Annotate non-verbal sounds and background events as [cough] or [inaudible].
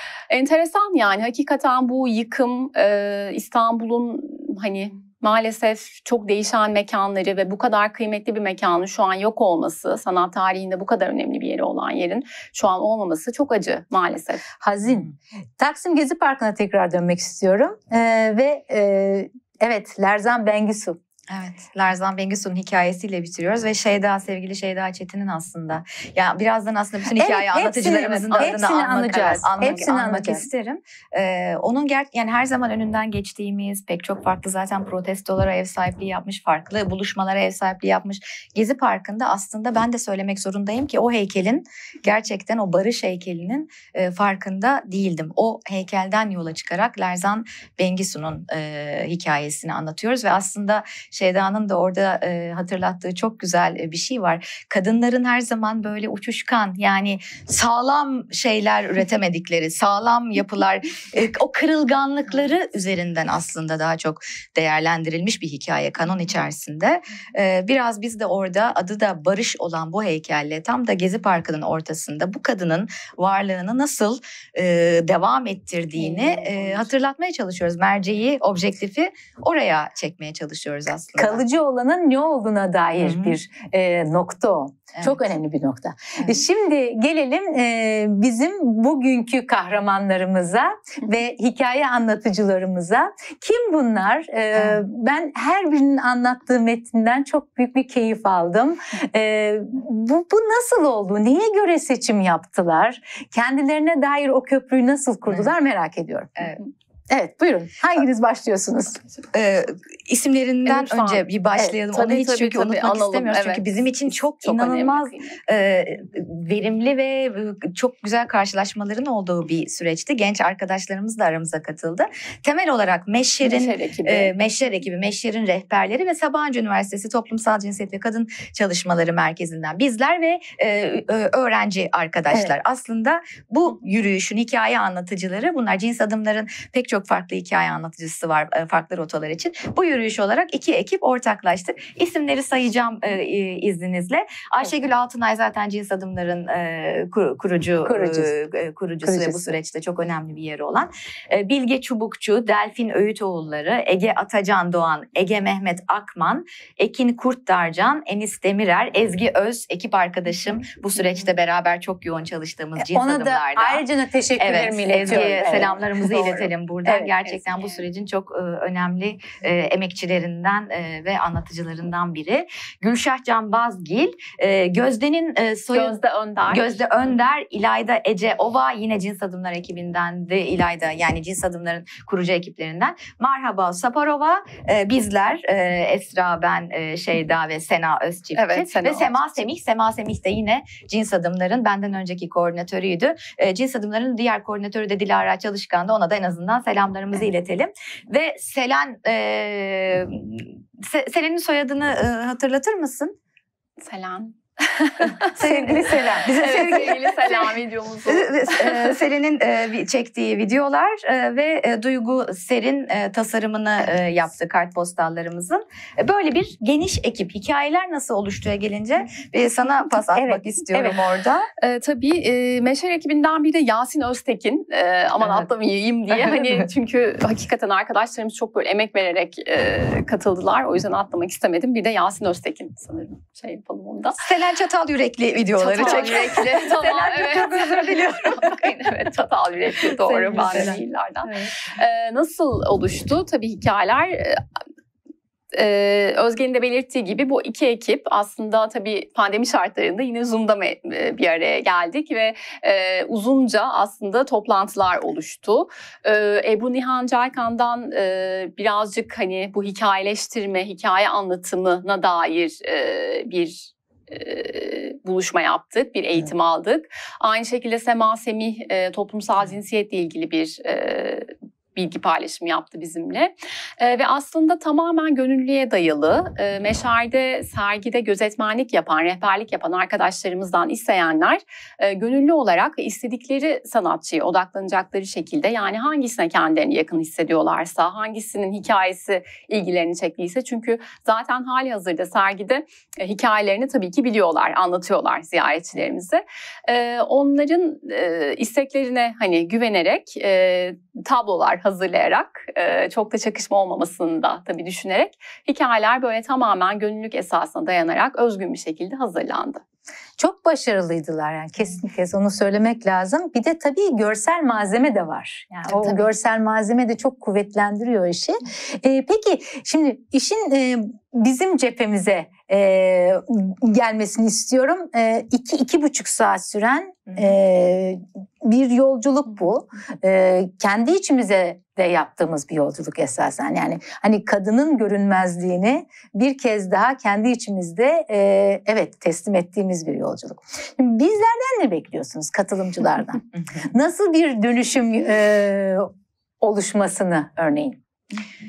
Enteresan yani hakikaten bu yıkım e, İstanbul'un hani maalesef çok değişen mekanları ve bu kadar kıymetli bir mekanın şu an yok olması, sanat tarihinde bu kadar önemli bir yeri olan yerin şu an olmaması çok acı maalesef. Hazin. Taksim Gezi Parkı'na tekrar dönmek istiyorum. Ee, ve e, evet Lerzan Bengisu. Evet, Lerzan Bengisu'nun hikayesiyle bitiriyoruz ve Şeyda, sevgili Şeyda Çetin'in aslında. Ya birazdan aslında bütün Evet, hikaye hepsini- anlatıcılarımızın da adını hepsini anmak, evet, anmak, Hepsini anmak anacağız. isterim. Ee, onun ger yani her zaman önünden geçtiğimiz pek çok farklı zaten protestolara ev sahipliği yapmış, farklı buluşmalara ev sahipliği yapmış. Gezi Parkı'nda aslında ben de söylemek zorundayım ki o heykelin gerçekten o barış heykelinin e, farkında değildim. O heykelden yola çıkarak Lerzan Bengisu'nun e, hikayesini anlatıyoruz ve aslında Şeyda'nın da orada e, hatırlattığı çok güzel e, bir şey var. Kadınların her zaman böyle uçuşkan yani sağlam şeyler üretemedikleri, sağlam yapılar, e, o kırılganlıkları üzerinden aslında daha çok değerlendirilmiş bir hikaye kanon içerisinde. E, biraz biz de orada adı da Barış olan bu heykelle tam da Gezi Parkı'nın ortasında bu kadının varlığını nasıl e, devam ettirdiğini e, hatırlatmaya çalışıyoruz. Merceği, objektifi oraya çekmeye çalışıyoruz aslında. Kalıcı olanın ne olduğuna dair Hı hı. bir e, nokta o. Evet. Çok önemli bir nokta. Evet. Şimdi gelelim e, bizim bugünkü kahramanlarımıza ve hikaye anlatıcılarımıza. Kim bunlar? E, Evet. Ben her birinin anlattığı metinden çok büyük bir keyif aldım. E, bu, bu nasıl oldu? Neye göre seçim yaptılar? Kendilerine dair o köprüyü nasıl kurdular merak ediyorum. Evet. Evet buyurun. Hanginiz başlıyorsunuz? e, isimlerinden Lütfen. önce bir başlayalım. Evet, Onu tabii, hiç tabii, çünkü tabii. unutmak Analım, istemiyoruz. evet. Çünkü bizim için çok, Çok inanılmaz e, verimli ve e, çok güzel karşılaşmaların olduğu bir süreçti. Genç arkadaşlarımız da aramıza katıldı. Temel olarak Meşer'in Meşer ekibi. e, Meşer ekibi, rehberleri ve Sabancı Üniversitesi Toplumsal Cinsiyet ve Kadın Çalışmaları Merkezi'nden bizler ve e, öğrenci arkadaşlar. Aslında bu yürüyüşün hikaye anlatıcıları bunlar cins adımların pek çok farklı hikaye anlatıcısı var e, farklı rotalar için. Bu yürüyüş olarak iki ekip ortaklaştık. İsimleri sayacağım e, e, izninizle. Ayşegül Altınay zaten cins adımların e, kur- kurucu Kurucusu. e, e, kurucusu ve bu Kurucusu. süreçte çok önemli bir yeri olan. E, Bilge Çubukçu, Delfin Öğütoğulları, Ege Atacan Doğan, Ege Mehmet Akman, Ekin Kurtdarcan, Enis Demirer, Ezgi Öz ekip arkadaşım. Bu süreçte beraber çok yoğun çalıştığımız cins Ona da adımlarda. ayrıca teşekkürlerimi Evet, iletiyorum. Ezgi'ye Evet. selamlarımızı Doğru. iletelim buradan. Evet, Gerçekten bu Ezgi. sürecin çok önemli emekçilerinden ve anlatıcılarından biri. Gülşah Can Bazgil, e, Gözde'nin soyadı... Gözde Önder. Gözde Önder, İlayda Ece Ova yine Cins Adımlar ekibinden de İlayda yani Cins Adımlar'ın kurucu ekiplerinden. Merhaba Saparova, bizler Esra, ben, Şeyda ve Sena Özçiftçi Evet, Sena ve Sema. Semih. Sema Semih de yine Cins Adımlar'ın benden önceki koordinatörüydü. Cins Adımlar'ın diğer koordinatörü de Dilara Çalışkan'dı. Ona da en azından selamlarımızı iletelim. Ve Selen, e, Se- Selen'in soyadını e, hatırlatır mısın? Selam. [laughs] Sevgili Selen. Bizim Evet, sevgili- selam videomuzu. Ee, Selin'in e, bir- çektiği videolar e, ve e, Duygu Ser'in e, tasarımını e, yaptı kartpostallarımızın. E, Böyle bir geniş ekip. Hikayeler nasıl oluştuya gelince e, sana pas atmak Evet, istiyorum orada. Ee, tabii e, Meşer ekibinden biri de Yasin Öztekin. Ee, aman Evet. atlamayayım diye. Hani [laughs] çünkü hakikaten arkadaşlarımız çok böyle emek vererek e, katıldılar. O yüzden atlamak istemedim. Bir de Yasin Öztekin sanırım şey yapalım onu da. Selen ben çatal yürekli videoları Çatal çekiyorum. yürekli. [laughs] tamam evet. çok özür diliyorum. evet çatal yürekli doğru ben de. Evet. Ee, nasıl oluştu? Tabii hikayeler e, e, Özge'nin de belirttiği gibi bu iki ekip aslında tabii pandemi şartlarında yine Zoom'da e, bir araya geldik ve e, uzunca aslında toplantılar oluştu. E, Ebru Nihan Caykan'dan e, birazcık hani bu hikayeleştirme, hikaye anlatımına dair e, bir buluşma yaptık, bir eğitim aldık. Aynı şekilde Sema Semih e, toplumsal cinsiyetle ilgili bir e, bilgi paylaşımı yaptı bizimle. E, ve aslında tamamen gönüllüye dayalı. E, Meşer'de sergide gözetmenlik yapan, rehberlik yapan arkadaşlarımızdan isteyenler e, gönüllü olarak istedikleri sanatçıya odaklanacakları şekilde yani hangisine kendilerini yakın hissediyorlarsa, hangisinin hikayesi ilgilerini çektiyse çünkü zaten hali hazırda sergide e, hikayelerini tabii ki biliyorlar, anlatıyorlar ziyaretçilerimize. E, onların e, isteklerine hani güvenerek e, tablolar hazırlayarak e, çok da çakışma olmamasını da tabii düşünerek hikayeler böyle tamamen gönüllülük esasına dayanarak özgün bir şekilde hazırlandı. Çok başarılıydılar yani kesinlikle onu söylemek lazım. Bir de tabii görsel malzeme de var. Yani Tabii, o tabii. görsel malzeme de çok kuvvetlendiriyor işi. Ee, peki şimdi işin e, bizim cephemize e, gelmesini istiyorum. E, iki, iki buçuk saat süren e, bir yolculuk bu. E, kendi içimize de yaptığımız bir yolculuk esasen. Yani hani kadının görünmezliğini bir kez daha kendi içimizde e, evet teslim ettiğimiz bir yolculuk. Şimdi bizlerden ne bekliyorsunuz katılımcılardan? [laughs] Nasıl bir dönüşüm e, oluşmasını örneğin?